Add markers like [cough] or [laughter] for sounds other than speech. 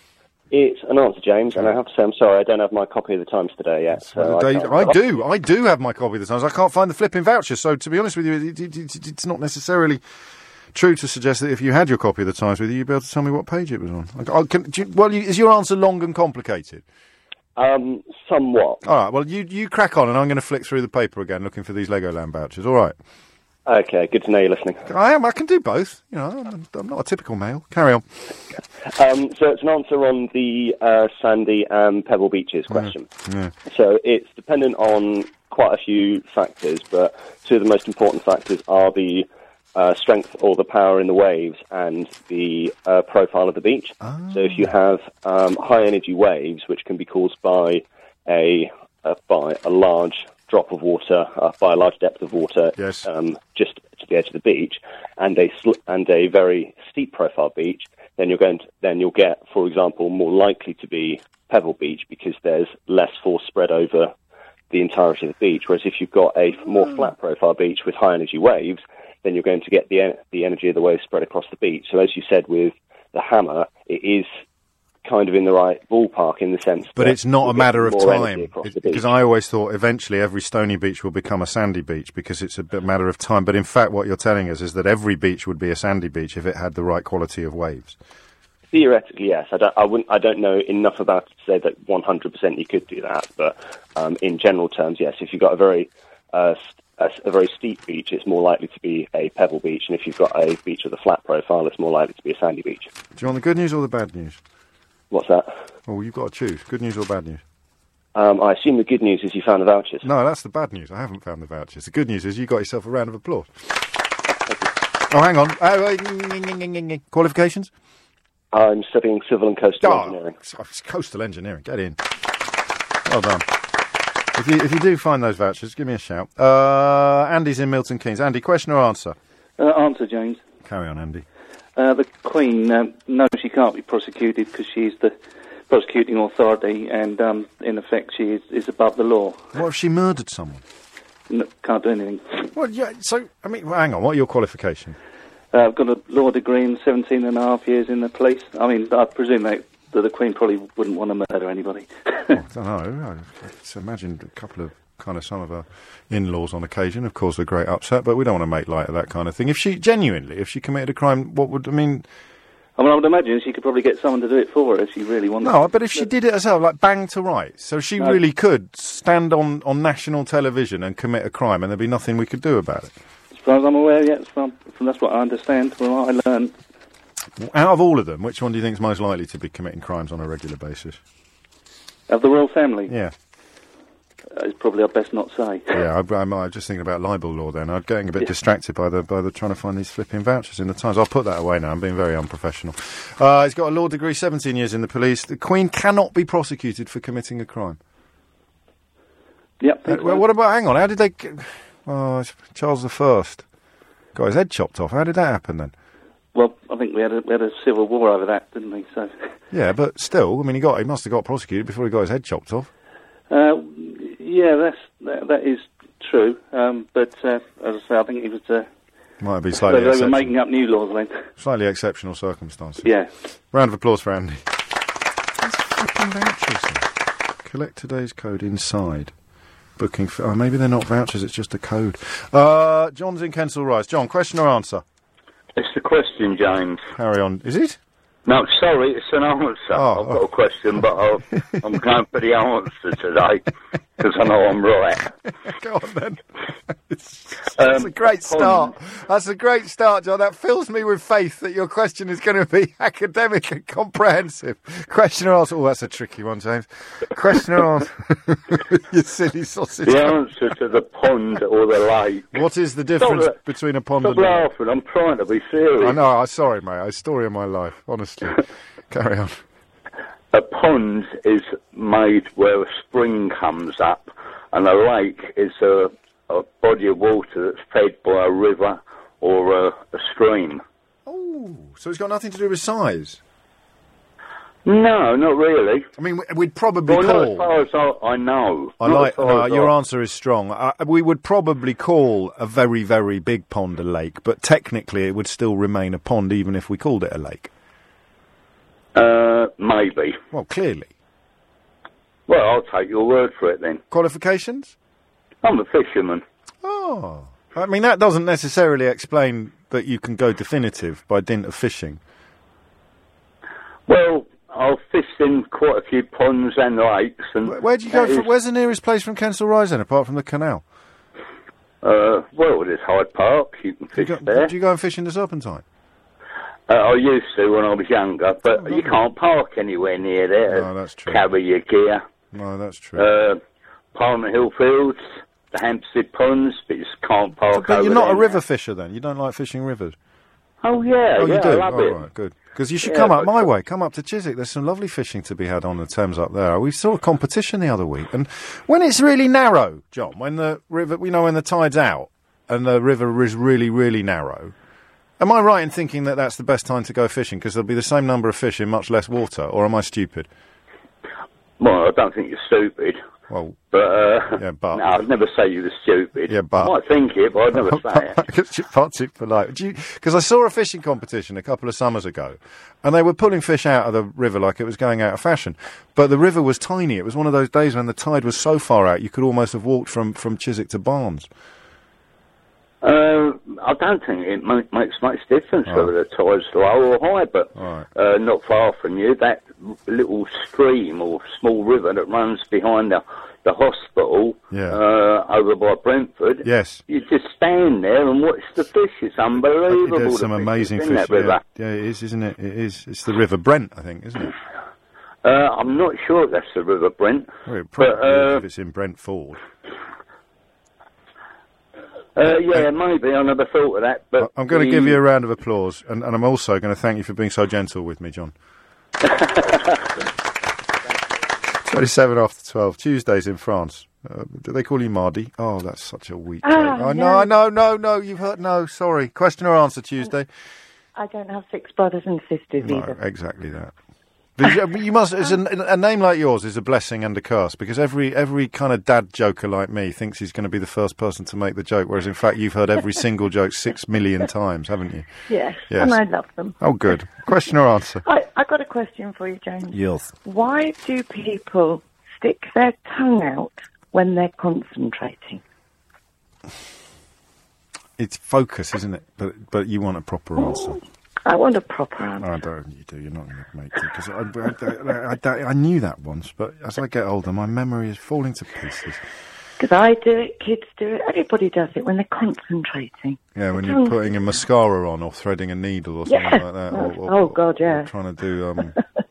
It's an answer, James, and I have to say I'm sorry I don't have my copy of the Times today yet. So They- can't- I do. I do have my copy of the Times. I can't find the flipping voucher. So, to be honest with you, it, it, it, it's not necessarily true to suggest that if you had your copy of the Times with you, you'd be able to tell me what page it was on. I, I can, do you, well, you, is your answer long and complicated? Um, somewhat. All right. Well, you you crack on, and I'm going to flick through the paper again looking for these Legoland vouchers. All right. Okay, good to know you're listening. I am. I can do both. You know, I'm, I'm not a typical male. Carry on. Um, so it's an answer on the uh, sandy and pebble Mm. beaches question. So it's dependent on quite a few factors, but two of the most important factors are the uh, strength or the power in the waves and the uh, profile of the beach. So if you have um, high energy waves, which can be caused by a uh, by a large drop of water, uh, by a large depth of water, Yes. um, just to the edge of the beach, and a sl- and a very steep profile beach, then you're going to, then you'll get, for example, more likely to be pebble beach because there's less force spread over the entirety of the beach. Whereas if you've got a f- Hmm. more flat profile beach with high energy waves, then you're going to get the en- the energy of the waves spread across the beach. So as you said with the hammer, it is kind of in the right ballpark in the sense, But that it's not you'll a get matter of more energy time across It- the beach. because I always thought eventually every stony beach will become a sandy beach because it's a bit matter of time. But in fact, what you're telling us is that every beach would be a sandy beach if it had the right quality of waves. Theoretically, yes. I don't, I, wouldn't, I don't know enough about it to say that 100% you could do that, but um, in general terms, yes. If you've got a very uh, st- a, s- a very steep beach, it's more likely to be a pebble beach, and if you've got a beach with a flat profile, it's more likely to be a sandy beach. Do you want the good news or the bad news? What's that? Oh, you've got to choose good news or bad news. Um, I assume the good news is you found the vouchers. No, that's the bad news. I haven't found the vouchers. The good news is you got yourself a round [laughs] of applause. Oh, hang on. Oh, wait, ning, ning, ning, ning, ning, ning. Qualifications? I'm studying civil and coastal engineering. it's- it's coastal engineering. Get in. Well done. If you, if you do find those vouchers, give me a shout. Uh, Andy's in Milton Keynes. Andy, question or answer? [laughs] Uh, answer, James. Carry on, Andy. Uh, the Queen, um, no, she can't be prosecuted because she's the prosecuting authority, and um, in effect, she is, is above the law. What if she murdered someone? N can't do anything. Well, yeah. So, I mean, well, hang on. What are your qualification? Uh, I've got a law degree and 17 and a half years in the police. I mean, I presume that, that the Queen probably wouldn't want to murder anybody. [laughs] I don't know. I just imagined a couple of kind of some of our in-laws on occasion have caused a great upset, but we don't want to make light of that kind of thing. If she genuinely, if she committed a crime, what would I mean? I mean, I would imagine she could probably get someone to do it for her if she really wanted No, but if she did it herself, like bang to rights, so she really could stand on, on national television and commit a crime, and there'd be nothing we could do about it. As far as I'm aware, yes, from, from that's what I understand, from what I learned. Out of all of them, which one do you think is most likely to be committing crimes on a regular basis? Of the royal family, Yeah, it's probably I best not say. Yeah, I, I'm, I'm just thinking about libel law. Then I'm getting a bit Yeah. distracted by the by the trying to find these flipping vouchers in the Times. I'll put that away now. I'm being very unprofessional. Uh, he's got a law degree, 17 years in the police. The Queen cannot be prosecuted for committing a crime. Yep. Uh, well, what about? Hang on. How did they? g- Oh, it's Charles the First got his head chopped off. How did that happen then? Well, I think we had a, we had a civil war over that, didn't we? So, Yeah, but still, I mean, he got he must have got prosecuted before he got his head chopped off. uh, yeah, that's that, that is true. Um, but uh, as I say, I think it was uh, Might be they, slightly they were exceptional. making up new laws then. slightly exceptional circumstances. Yeah. Round of applause for Andy. Collect today's code inside. Booking for. Oh, maybe they're not vouchers, it's just a code. Uh, John's in Kensal Rise. John, question or answer? It's the question, James. Carry on. Is it? Oh. No, sorry, it's an answer. I've got a question, but [laughs] I'll, I'm going for the answer today because I know I'm right. [laughs] Um, Go [laughs] on then. That's a great start. That's a great start, John. That fills me with faith that your question is going to be [laughs] academic and comprehensive. Question or answer? Oh, that's a tricky one, James. Question or answer? [laughs] you silly sausage. The answer to the pond or the lake. What is the difference Stop it. between a pond Stop and a lake? laughing. I'm trying to be serious. I know. I'm sorry, mate. A story of my life, [laughs] honestly. Carry on. A pond is made where a spring comes up, and a lake is a, a body of water that's fed by a river or a, a stream. Oh, so it's got nothing to do with size. No, not really. I mean, we'd probably well, call. Not as far as I, I know. I Not like as far uh, as your I- answer is strong. Uh, we would probably call a very, very big pond a lake, but technically it would still remain a pond even if we called it a lake. Uh, maybe. Well, clearly. Well, I'll take your word for it then. Qualifications? I'm a fisherman. Oh, I mean that doesn't necessarily explain that you can go definitive by dint of fishing. Well, I've fished in quite a few ponds and lakes. And Where do you go? that From, is- where's the nearest place from Kensal Rise then, apart from the canal? Uh, well, there's Hyde Park. You can fish there. Do you go and fish in the Serpentine? Uh, I used to when I was younger, Oh, but you can't park anywhere near there. No, that's true. Carry your gear. No, that's true. Uh, Palmer Hill Fields, the Hampstead Ponds, but you just can't park But over you're not there. a river fisher then. You don't like fishing rivers. Oh, yeah, oh, yeah, you do. I love All it. right, good. Because you should Yeah, come up but- my way. Come up to Chiswick. There's some lovely fishing to be had on the Thames up there. We saw a competition the other week, and when it's really narrow, John, when the river, you know, when the tide's out and the river is really, really narrow. Am I right in thinking that that's the best time to go fishing because there'll be the same number of fish in much less water, or am I stupid? Well, I don't think you're stupid. Well, but, uh, yeah, [laughs] but. No, I'd never say you were stupid. Yeah, but. I might think it, but I'd [laughs] never say it. Because you're far too polite. Because I saw a fishing competition a couple of summers ago, and they were pulling fish out of the river like it was going out of fashion. But the river was tiny. It was one of those days when the tide was so far out you could almost have walked from, from Chiswick to Barnes. Uh, I don't think it ma- makes much difference whether the tide's low or high, but uh, not far from you, that little stream or small river that runs behind the, the hospital Yeah. uh, over by Brentford. Yes. You just stand there and watch the fish. It's unbelievable. There's the some fish amazing that's fish. in that yeah. river. Yeah. it is, isn't it? It is. It's the River Brent, I think, isn't it? Uh, I'm not sure if that's the River Brent. Well, it But, probably is uh, if it's in Brentford. Uh, yeah, maybe. I never thought of that. But I'm going the- to give you a round of applause, and, and I'm also going to thank you for being so gentle with me, John. 27 after 12, Tuesdays in France. Uh, do they call you Mardi? Oh, that's such a weak. Ah, name. I know, no. I know, Oh, no, no, you've heard, no, sorry. Question or answer Tuesday? I don't have six brothers and sisters No, either. exactly that. But you, you must. [laughs] It's an, a name like yours is a blessing and a curse because every every kind of dad joker like me thinks he's going to be the first person to make the joke, whereas in fact you've heard every single joke six million times, haven't you? Yes, Yes. and I love them. Oh, good. Question or answer? [laughs] I, I got a question for you, James. Yes. Why do people stick their tongue out when they're concentrating? It's focus, isn't it? But but you want a proper answer. I want a proper answer. I don't. You do. You're not going to make it because I, I, I, I, I knew that once, but as I get older, my memory is falling to pieces. Because I do it, kids do it, everybody does it when they're concentrating. Yeah, when tongue- you're putting a mascara on or threading a needle or something Oh. [laughs] Yeah. like that, or, or oh, God, yeah. [laughs] trying to do um,